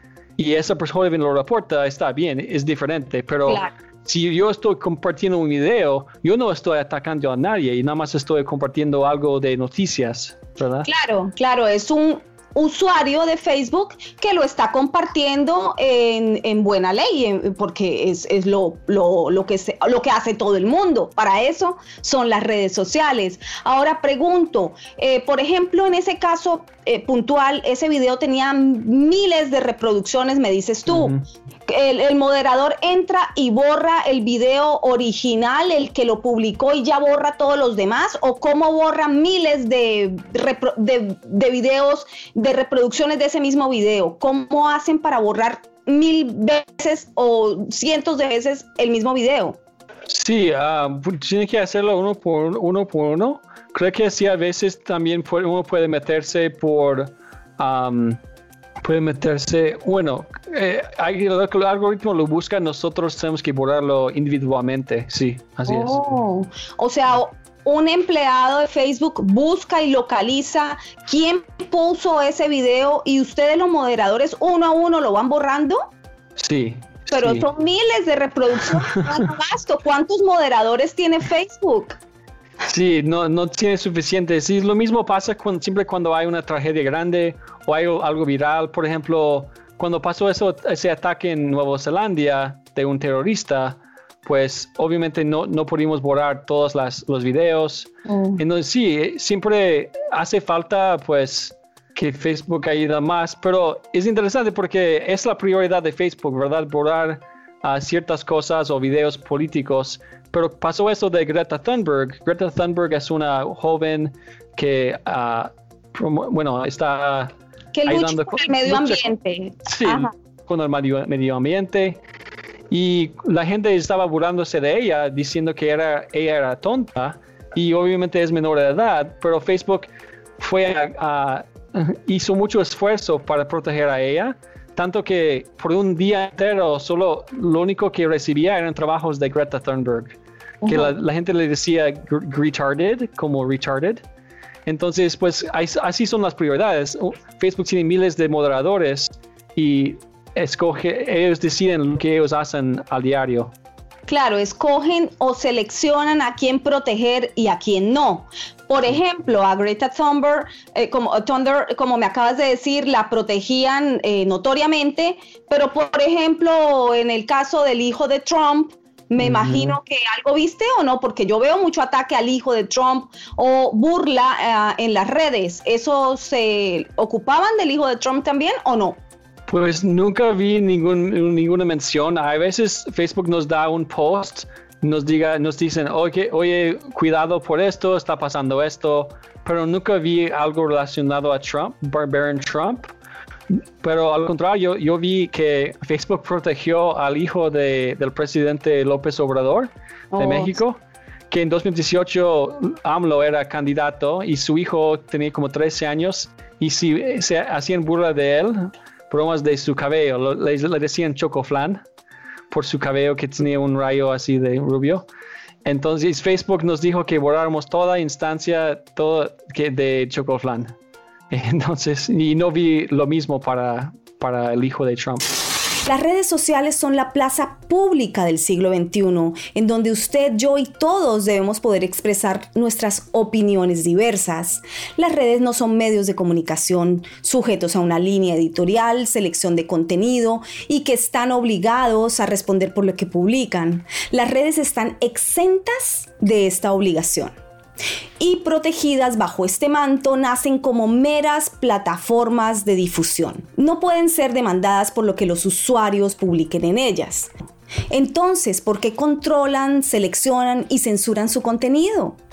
y esa persona lo reporta, está bien, es diferente, pero si yo estoy compartiendo un video, yo no estoy atacando a nadie y nada más estoy compartiendo algo de noticias, ¿verdad? Claro, claro, es un, usuario de Facebook que lo está compartiendo en, buena ley, porque es, lo, lo, que lo que hace todo el mundo. Para eso son las redes sociales. Ahora pregunto, eh, por ejemplo, en ese caso eh, puntual, ese video tenía miles de reproducciones, me dices tú el, moderador entra y borra el video original, el que lo publicó y ya borra todos los demás, o cómo borra miles de, de, videos, de reproducciones de ese mismo video, cómo hacen para borrar mil veces o cientos de veces el mismo video. Sí, uh, tiene que hacerlo uno por uno por uno. Creo que sí, a veces también uno puede meterse por puede meterse, bueno, eh, el algoritmo lo busca, nosotros tenemos que borrarlo individualmente, sí, así es. Oh, o sea, un empleado de Facebook busca y localiza quién puso ese video y ustedes los moderadores uno a uno lo van borrando. Sí. Pero son miles de reproducciones. ¿Cuántos moderadores tiene Facebook? Sí, no, no tiene suficiente. Sí, lo mismo pasa con, siempre cuando hay una tragedia grande o hay algo viral. Por ejemplo, cuando pasó eso, ese ataque en Nueva Zelanda de un terrorista, pues obviamente no, no pudimos borrar todos los videos. Oh. Entonces sí, siempre hace falta pues que Facebook ayuda más, pero es interesante porque es la prioridad de Facebook, ¿verdad? Borrar uh, ciertas cosas o videos políticos pero pasó eso de Greta Thunberg. Greta Thunberg es una joven que, ah, bueno, está que ayudando con el medio ambiente. sí, con el medio, ambiente. y la gente estaba burlándose de ella, diciendo que era, ella era tonta y obviamente es menor de edad, pero Facebook fue a, hizo mucho esfuerzo para proteger a ella, tanto que por un día entero solo lo único que recibía eran trabajos de Greta Thunberg, que la, gente le decía retarded, como retarded. Entonces, pues así son las prioridades. Facebook tiene miles de moderadores y escoge, ellos deciden lo que ellos hacen al diario. Claro, escogen o seleccionan a quién proteger y a quién no. Por ejemplo, a Greta Thunberg, eh, como, Thunder, como me acabas de decir, la protegían eh, notoriamente, pero por ejemplo, en el caso del hijo de Trump, me imagino que algo viste o no, porque yo veo mucho ataque al hijo de Trump o burla eh, en las redes. ¿Eso se ocupaban del hijo de Trump también o no? Pues nunca vi ningún, ninguna mención. A veces Facebook nos da un post, nos diga, nos dicen, oye, oye, cuidado por esto, está pasando esto, pero nunca vi algo relacionado a Trump, Barbarian Trump. Pero al contrario, yo, vi que Facebook protegió al hijo de, del presidente López Obrador de oh. México, que en 2018 AMLO era candidato y su hijo tenía como 13 años y si se hacían burla de él, bromas de su cabello. Le, decían chocoflan por su cabello que tenía un rayo así de rubio. Entonces Facebook nos dijo que borráramos toda instancia todo que de chocoflan. Entonces, y no vi lo mismo para, para el hijo de Trump. Las redes sociales son la plaza pública del siglo XXI, en donde usted, yo y todos debemos poder expresar nuestras opiniones diversas. Las redes no son medios de comunicación sujetos a una línea editorial, selección de contenido y que están obligados a responder por lo que publican. Las redes están exentas de esta obligación y protegidas bajo este manto nacen como meras plataformas de difusión. No pueden ser demandadas por lo que los usuarios publiquen en ellas. Entonces, ¿por qué controlan, seleccionan y censuran su contenido?